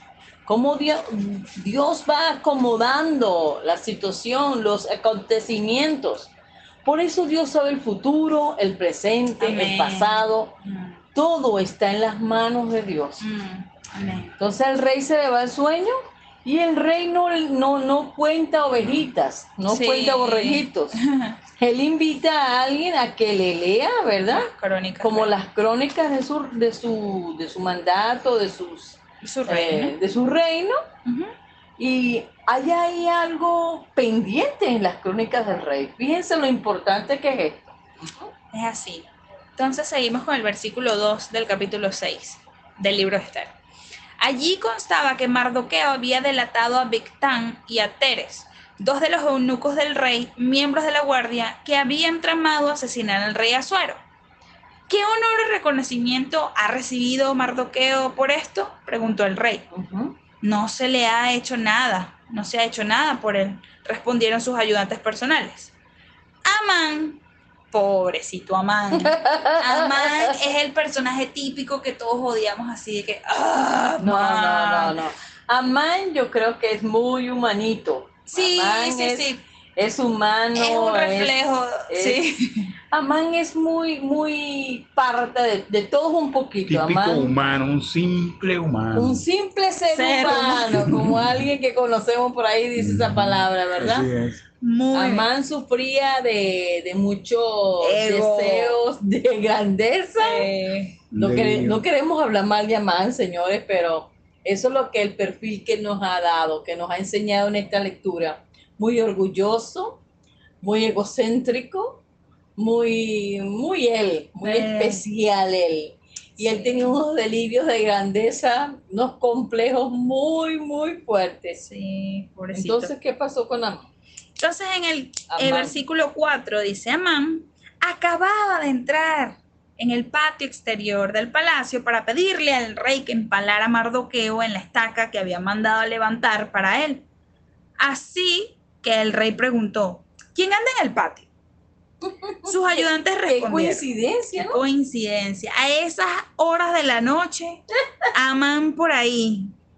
cómo Dios, Dios va acomodando la situación, los acontecimientos. Por eso Dios sabe el futuro, el presente, Amén. el pasado. Mm, Todo está en las manos de Dios. mm, amén. Entonces el rey se le va el sueño y el rey no, no, no cuenta ovejitas, no Sí. cuenta borreguitos. Él invita a alguien a que le lea, ¿verdad? Crónicas. Como las crónicas de su, de su, de su mandato, de, sus, Su eh, reino. de su reino. Ujú. Y hay ahí algo pendiente en las crónicas del rey. Fíjense lo importante que es esto. Es así. Entonces seguimos con el versículo 2 del capítulo 6 del libro de Esther. Allí constaba que Mardoqueo había delatado a Bigtán y a Teres, dos de los eunucos del rey, miembros de la guardia, que habían tramado asesinar al rey Asuero. ¿Qué honor y reconocimiento ha recibido Mardoqueo por esto? preguntó el rey. No se le ha hecho nada, no se ha hecho nada por él, respondieron sus ayudantes personales. Amán, pobrecito Amán. Amán es el personaje típico que todos odiamos así de que, ah, No, no, no, Amán". no. Amán yo creo que es muy humanito. Sí, Amán sí, es, sí. es humano. Es un reflejo, es- sí. Amán es muy, muy parte de, de todos un poquito. Típico Amán, humano, un simple humano. un simple ser, Ser humano, como alguien que conocemos por ahí dice esa palabra, ¿verdad? Así es. Muy bien. Amán sufría de, de muchos Ego. deseos de grandeza. Eh, No, quere- Delirio. no queremos hablar mal de Amán, señores, pero eso es lo que el perfil que nos ha dado, que nos ha enseñado en esta lectura. Muy orgulloso, muy egocéntrico, muy, muy él, muy Eh. especial él. Y él tenía unos delirios de grandeza, unos complejos muy, muy fuertes. sí, pobrecito. Entonces, ¿qué pasó con Amán? Entonces en el, versículo 4 dice, Amán acababa de entrar en el patio exterior del palacio para pedirle al rey que empalara a Mardoqueo en la estaca que había mandado a levantar para él. Así que el rey preguntó, ¿quién anda en el patio? Sus ayudantes Qué respondieron. coincidencia, Qué ¿no? coincidencia. A esas horas de la noche, Amán por ahí.